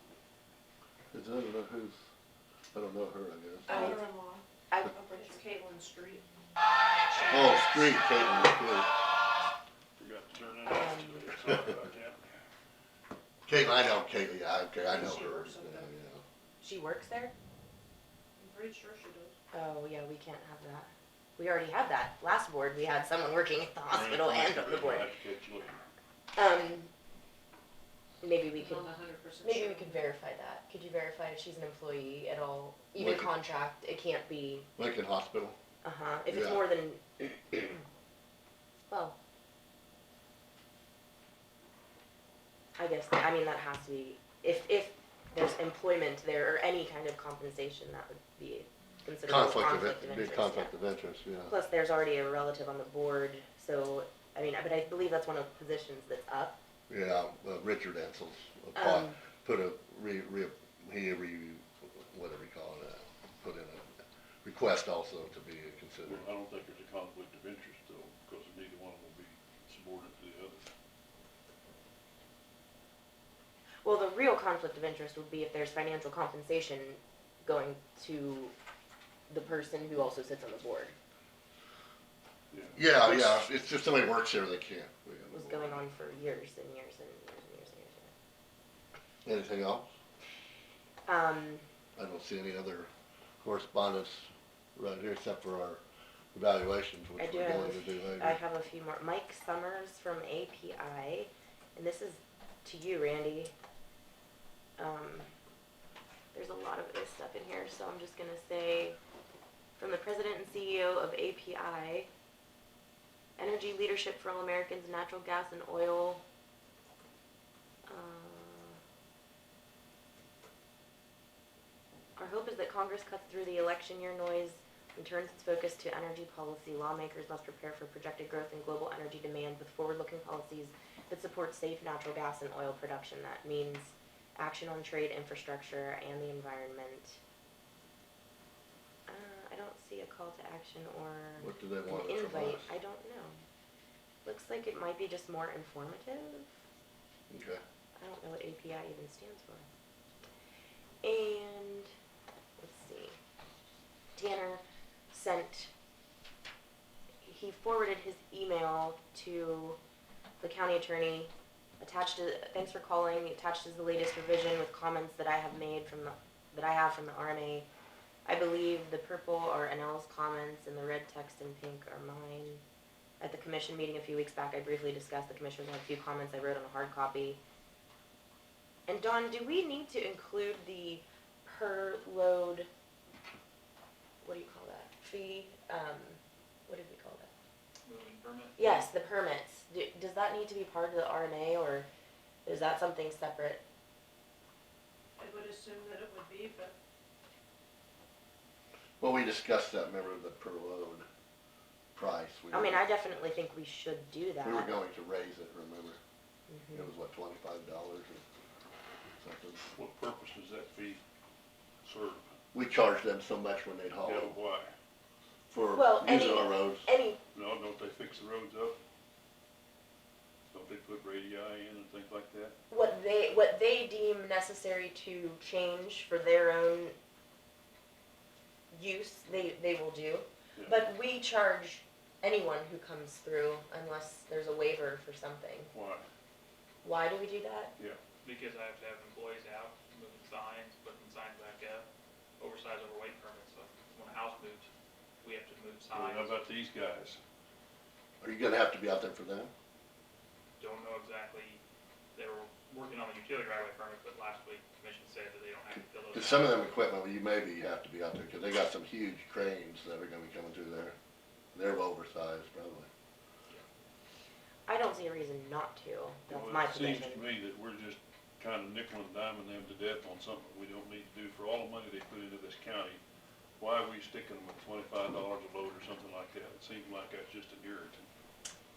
Cause I don't know who's, I don't know her, I guess. Daughter-in-law I, of Richard Caitlin Street. Oh, street Caitlin, okay. Forgot to turn that off today, sorry about that. Caitlin, I know Caitlin, yeah, okay, I know She her. works yeah, at the- yeah. she works there? I'm pretty sure she does. Oh, yeah, we can't have that. We already had that. Last board, we had someone working at the hospital Right, and on the I'll board. have to catch you later. Um, maybe we She's could, not a hundred percent maybe we sure. could verify that. Could you verify if she's an employee at all? Even Like- contract, it can't be, Lincoln Hospital, uh-huh, if it's Yeah. more than, well. I guess, I mean, that has to be, if, if there's employment there or any kind of compensation, that would be considered a conflict of, conflict of in- big interest. yeah. conflict of interest, yeah. Plus, there's already a relative on the board, so, I mean, but I believe that's one of the positions that's up. Yeah, uh, Richard Ansel's, apart- Um, put a, re, re, he, re, whatever you call it, uh, put in a request also to be considered. I don't think there's a conflict of interest though, because neither one will be subordinate to the other. well, the real conflict of interest would be if there's financial compensation going to the person who also sits on the board, Yeah, yeah, it's just somebody works here, they can't. be on the was board. going on for years and years and years and years and years. Anything else? Um, I don't see any other correspondence right here except for our evaluations, I which do we're have, going to do a- I later. have a few more, Mike Summers from API, and this is to you, Randy. Um, there's a lot of this stuff in here, so I'm just gonna say, from the president and CEO of API, energy leadership for all Americans, natural gas and oil. Uh, Our hope is that Congress cuts through the election year noise and turns its focus to energy policy. Lawmakers must prepare for projected growth in global energy demand with forward-looking policies that support safe natural gas and oil production. That means action on trade, infrastructure, and the environment. Uh, I don't see a call to action or What do they want an from us? invite. I don't know. Looks like it might be just more informative. Okay, I don't know what API even stands for. And let's see. Tanner sent he forwarded his email to the county attorney. Attached to thanks for calling. Attached is the latest revision with comments that I have made from the that I have from the RMA. I believe the purple are Anel's comments and the red text in pink are mine. At the commission meeting a few weeks back, I briefly discussed the commissioners had a few comments I wrote on a hard copy. And Don, do we need to include the per load, what do you call that, fee, um, what did we call that? moving permit. Yes, the permits, do, does that need to be part of the RMA, or is that something separate? I would assume that it would be, but well, we discussed that, remember, the per load price. We I mean, were- I definitely think we should do that. We were going to raise it, remember? Mhm. It was what, twenty-five dollars or something? What purpose does that fee serve? We charged them so much when they'd haul Yeah, why? for Well, using any- our roads. Any, No, don't they fix the roads up? Don't they put radii in and things like that? what they, what they deem necessary to change for their own use, they, they will do. Yeah. But we charge anyone who comes through unless there's a waiver for something. Why? Why do we do that? Because I have to have employees out, moving signs, putting signs back up, oversized overweight permits, so when a house moves, we have to move Well, How signs. about these guys? Are you gonna have to be out there for them? Don't know exactly, they were working on the utility right away permit, but last week, commission said that they don't have to fill those out. Cause some of them equipment, you maybe have to be out there, cause they got some huge cranes that are gonna be coming through there. They're oversized probably. I don't see a reason not to. That's Well, my it seems position. to me that we're just kind of nickel and diming them to death on something we don't need to do for all the money they put into this county. Why are we sticking them with twenty-five dollars a load or something like that? It seems like that's just an irritant.